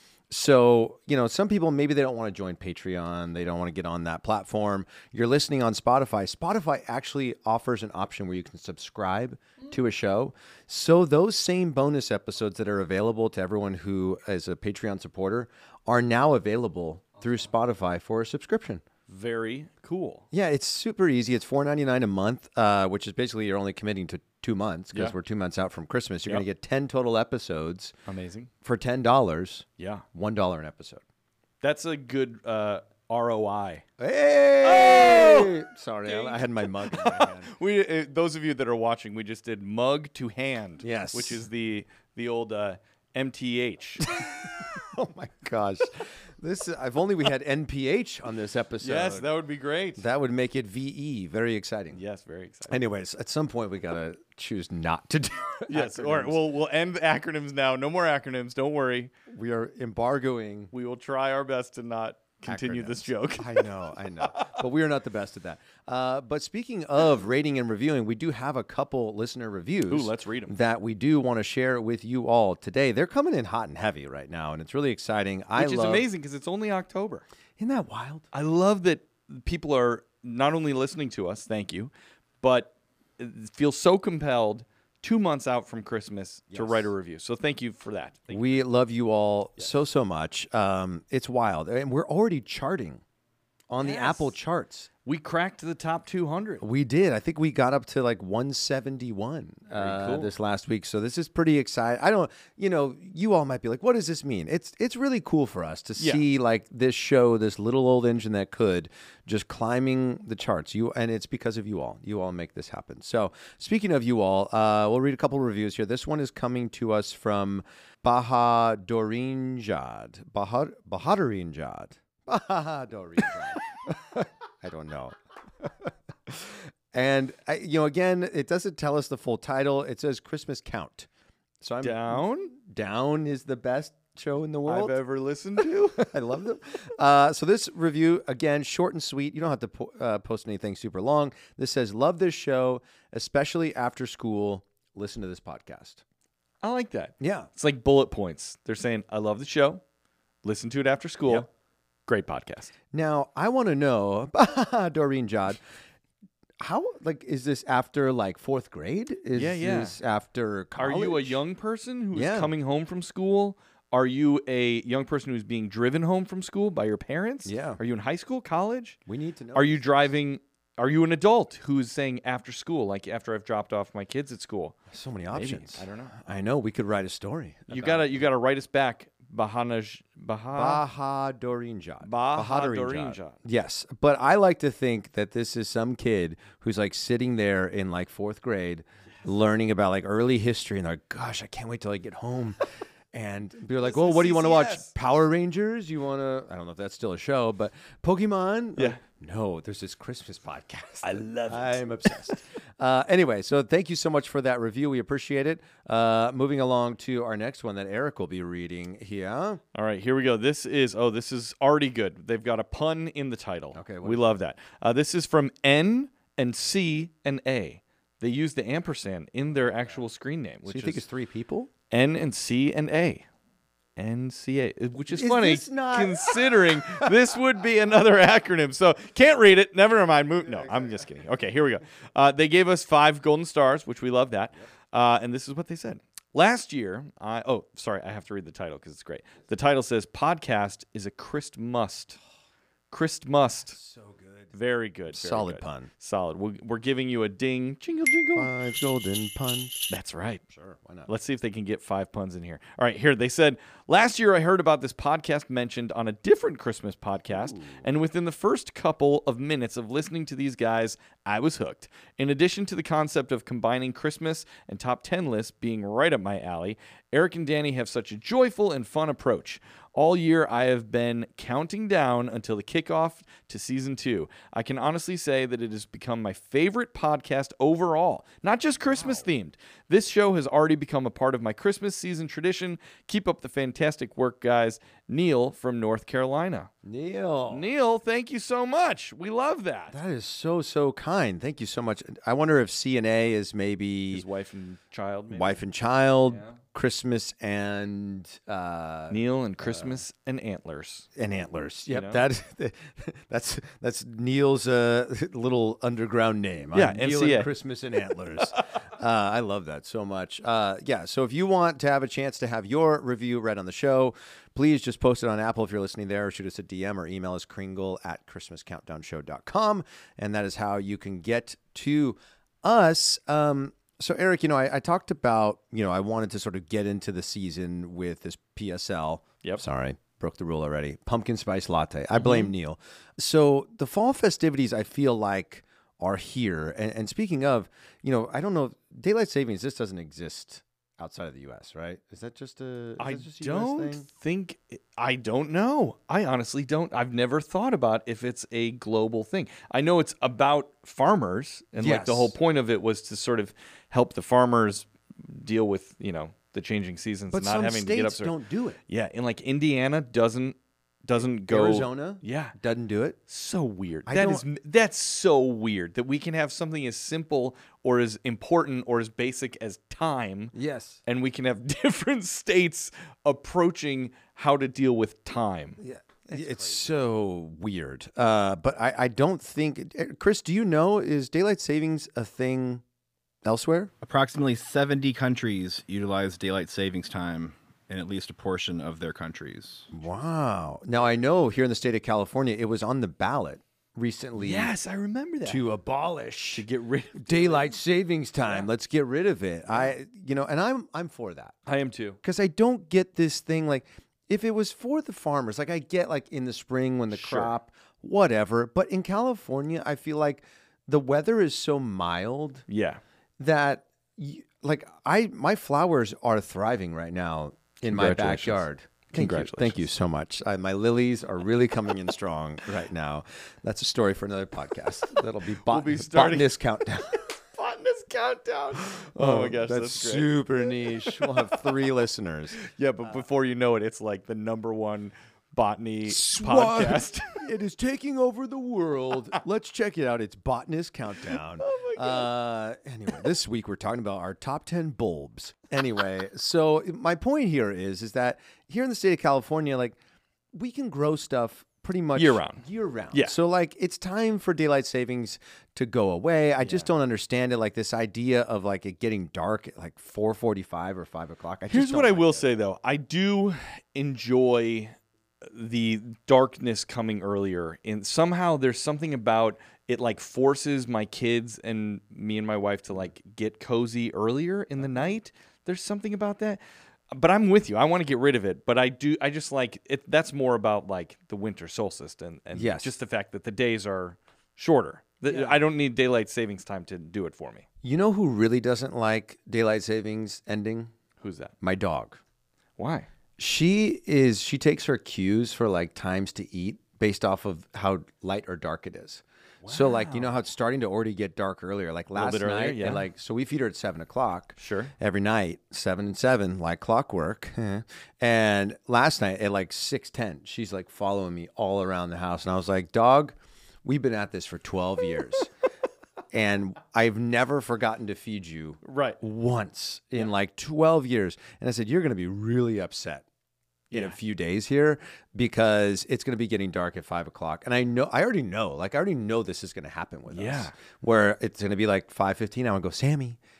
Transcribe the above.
So, you know, some people maybe they don't want to join Patreon, they don't want to get on that platform. You're listening on Spotify. Spotify actually offers an option where you can subscribe to a show. So, those same bonus episodes that are available to everyone who is a Patreon supporter are now available through Spotify for a subscription. Very cool. Yeah, it's super easy. It's four ninety nine a month, uh, which is basically you're only committing to two months because Yeah. we're two months out from Christmas. You're gonna get ten total episodes Amazing. for ten dollars, Yeah. one dollar an episode. That's a good uh, ROI. Hey! Oh! Sorry, I, I had my mug. In my hand. We uh, those of you that are watching, we just did mug to hand. Yes. which is the the old uh, MTH. oh my gosh, this is, if only we had NPH on this episode. yes, that would be great. that would make it VE. Very exciting. yes, very exciting. Anyways, at some point we gotta choose not to do. Yes, all right. We'll we'll end the acronyms now. No more acronyms. Don't worry. we are embargoing. We will try our best to not continue this joke. I know, I know. But we are not the best at that. Uh, but speaking of rating and reviewing, we do have a couple listener reviews. Ooh, let's read 'em. That we do want to share with you all today. They're coming in hot and heavy right now, and it's really exciting. I Which is love, amazing because it's only October. Isn't that wild? I love that people are not only listening to us, thank you, but uh, feel so compelled two months out from Christmas to write a review. So thank you for that. Thank We love you all so so much. Um, it's wild, and we're already charting on the Apple charts. We cracked the top 200. We did. I think we got up to like 171 uh, cool. this last week. So this is pretty exciting. I don't, you know, you all might be like, what does this mean? It's it's really cool for us to Yeah. see like this show, this little old engine that could, just climbing the charts. You and it's because of you all. You all make this happen. So speaking of you all, uh, we'll read a couple reviews here. This one is coming to us from Bahadurinjad. Bahad Bahadurinjad. Bahadurinjad. I don't know. And I, you know, again, it doesn't tell us the full title. It says Christmas Count. So I'm Down down is the best show in the I've world. ever listened to. I love them. Uh, so this review again, short and sweet. You don't have to po- uh, post anything super long. This says, "Love this show, especially after school. Listen to this podcast." I like that. Yeah, It's like bullet points. They're saying, I love the show. Listen to it after school. Great podcast. Now I want to know, Doreen Jod, how like is this after like fourth grade? Is Yeah, yeah. this after Are college? you a young person who's Yeah. coming home from school? Are you a young person who's being driven home from school by your parents? Yeah. Are you in high school, college? We need to know. Are you driving? Are you an adult who's saying after school, like after I've dropped off my kids at school? so many options? I don't know. I know we could write a story. You gotta, you gotta write us back, Bahanaj, Baha. Bahadurinjad. Uh-huh. Bahadurinjad. Yes, but I like to think that this is some kid who's like sitting there in like fourth grade, learning about like early history, and like, gosh, I can't wait till I get home. And be like, well, what do you want to watch? CCS. Power Rangers? You want to? I don't know if that's still a show, but Pokemon? Yeah. Like, no, there's this Christmas podcast. I love it. I'm obsessed. uh, anyway, so thank you so much for that review. We appreciate it. Uh, moving along to our next one that Eric will be reading here. All right, here we go. This is oh, this is already good. They've got a pun in the title. Okay, what we love that. Uh, this is from N and C and A. They use the ampersand in their actual screen name, So which you think is it's three people? N and C and A. NCA, uh, which is, Is funny this not- considering this would be another acronym. So can't read it. Never mind. Move. No, I'm just kidding. Okay, here we go. Uh, they gave us five golden stars, which we love that. Uh, and this is what they said. Last year, I oh sorry, I have to read the title because it's great. The title says podcast is a Christ must. Christ must. So good. Very good. very Solid good. pun. Solid. We're, we're giving you a ding. Jingle jingle. Five golden puns. That's right. Sure, why not? Let's see if they can get five puns in here. All right, here they said last year I heard about this podcast mentioned on a different Christmas podcast, and within the first couple of minutes of listening to these guys, I was hooked. In addition to the concept of combining Christmas and top 10 lists being right up my alley, Eric and Danny have such a joyful and fun approach. All year, I have been counting down until the kickoff to season two. I can honestly say that it has become my favorite podcast overall, not just Christmas themed. This show has already become a part of my Christmas season tradition. Keep up the fantastic work, guys. Neil from North Carolina. Neil. Neil, thank you so much. We love that. That is so so kind. Thank you so much. I wonder if C and A is maybe His wife and child, maybe. wife and child, Christmas and uh, Neil and Christmas and antlers. and antlers. Yep, know? that that's that's Neil's uh, little underground name. Yeah, I'm Neil and MCA. Christmas and antlers. uh, I love that so much. Uh, yeah, so if you want to have a chance to have your review read on the show, please just post it on Apple if you're listening there, or shoot us a DM or email us kringle at christmascountdownshow.com, and that is how you can get to us. Um, so Eric, you know, I, I talked about you know I wanted to sort of get into the season with this PSL. Yep. Mm-hmm. Sorry, broke the rule already. Pumpkin spice latte. I blame Neil. So the fall festivities, I feel like, are here. And, and speaking of, you know, I don't know, daylight savings. This doesn't exist outside of the U.S., right? Is that just a? Is I that just a don't US thing? think I don't know. I honestly don't. I've never thought about if it's a global thing. I know it's about farmers and like the Yes. whole point of it was to sort of help the farmers deal with, you know, the changing seasons But and not some having states to get up there. don't do it. Yeah, and like Indiana doesn't doesn't go Arizona Yeah. doesn't do it. So weird. I That don't- is m- that's so weird that we can have something as simple or as important or as basic as time Yes. and we can have different states approaching how to deal with time. Yeah. It's so weird. Uh, but I, I don't think, eh, Chris, do you know, is daylight savings a thing elsewhere? Approximately 70 countries utilize daylight savings time in at least a portion of their countries. Wow. Now I know here in the state of California, it was on the ballot recently Yes, I remember that. to abolish to get rid of. daylight savings time. Let's get rid of it. I you know, and I'm I'm for that. I am too. because I don't get this thing like if it was for the farmers, like I get like in the spring when the crop, whatever. But in California, I feel like the weather is so mild Yeah. that y like I my flowers are thriving right now in my Congratulations. backyard. Thank you. Thank you Congratulations. so much. I, my lilies are really coming in strong right now. That's a story for another podcast. That'll be, bot- be starting- botanist countdown. Botanist countdown. Oh my gosh, that's, great. super niche. We'll have three listeners. Yeah, but before you know it, it's like the number one botany Swat. podcast. it is taking over the world. Let's check it out. It's Botanist Countdown. Oh my God. Uh, anyway, this week we're talking about our top 10 bulbs. Anyway, so my point here is is that here in the state of California, like we can grow stuff pretty much Year round. Year round. Yeah. So like it's time for daylight savings to go away. I just don't understand it. Like this idea of like it getting dark at like 4:45 or 5 o'clock. I just Here's don't what I like will it. say though. I do enjoy the darkness coming earlier and somehow there's something about it like forces my kids and me and my wife to like get cozy earlier in the Uh-huh. night. There's something about that. But I'm with you. I want to get rid of it, but I do I just like it that's more about like the winter solstice and and Yes. just the fact that the days are shorter. The- I don't need daylight savings time to do it for me. You know who really doesn't like daylight savings ending? Who's that? My dog. Why? She is she takes her cues for like times to eat based off of how light or dark it is. So like you know how it's starting to already get dark earlier. Like last bit earlier, night, it, yeah. like so we feed her at seven o'clock. Sure. Every night, seven and seven, like clockwork. and last night at like six ten, she's like following me all around the house, and I was like, "Dog, we've been at this for twelve years, and I've never forgotten to feed you Right. once in like 12 years. And I said, You're going to be really upset in a few days here because it's going to be getting dark at five o'clock. And I know, I already know, like, I already know this is going to happen with us Yeah. where it's going to be like 5.15. I'm going to go, Sammy,